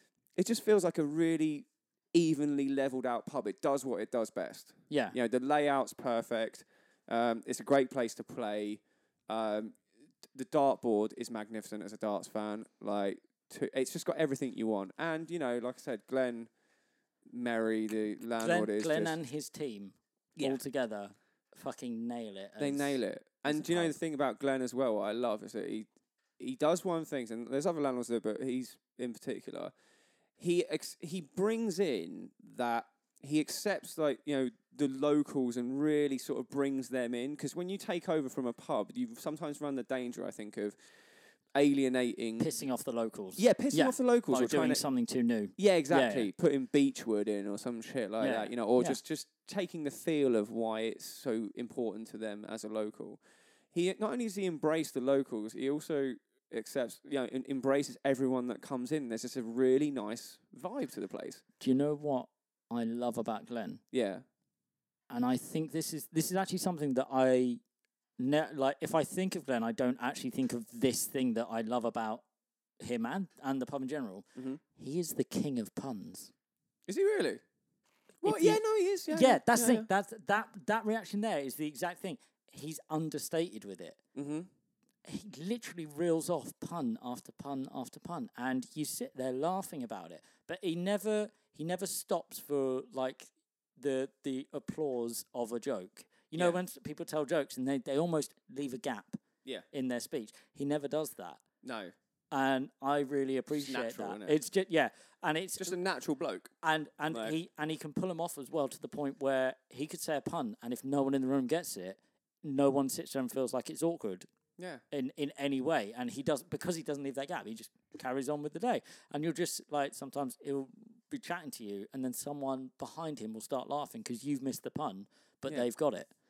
it just feels like a really evenly leveled out pub. It does what it does best. it? Yeah. You know, the layout's perfect. Um, it's a great place to play. Um, the dartboard is magnificent as a darts fan. Like, to, it's just got everything you want. And you know, like I said, Glenn Merry, the Glenn, landlord, is Glenn just, and his team Yeah. all together fucking nail it. they as- nail it. And it's do you know hard. the thing about Glenn as well? What I love is that he he does one thing, and there's other landlords there, but he's in particular. He ex- he brings in that he accepts like you know the locals and really sort of brings them in because when you take over from a pub, you sometimes run the danger, I think, of alienating. Pissing off the locals. yeah, pissing Yeah, off the locals by or trying doing to something too new. yeah, exactly. Putting Beechwood in or some shit like Yeah. that, you know, or Yeah. just just taking the feel of why it's so important to them as a local. He not only does he embrace the locals, he also accepts, you know, em- embraces everyone that comes in. There's just a really nice vibe to the place. Do you know what I love about Glenn? Yeah, And I think this is this is actually something that I ne- like. If I think of Glenn, I don't actually think of this thing that I love about him and and the pub in general. He is the king of puns. is he really? Well, If yeah, you- no, he is. Yeah, Yeah, that's yeah, the yeah. thing. That's that that reaction there is the exact thing. He's understated with it. Mm-hmm. He literally reels off pun after pun after pun, and you sit there laughing about it. But he never he never stops for like the the applause of a joke. You know Yeah. when s- people tell jokes and they, they almost leave a gap Yeah, in their speech. He never does that, no, and I really appreciate natural, that. innit? It's just yeah, and it's just a natural bloke. and and Like- he and he can pull them off as well to the point where he could say a pun, and if no one in the room gets it, no one sits there and feels like it's awkward Yeah, in in any way. And he doesn't because he doesn't leave that gap. He just carries on with the day, and you'll just like sometimes he'll be chatting to you, and then someone behind him will start laughing because you've missed the pun, but they've got it,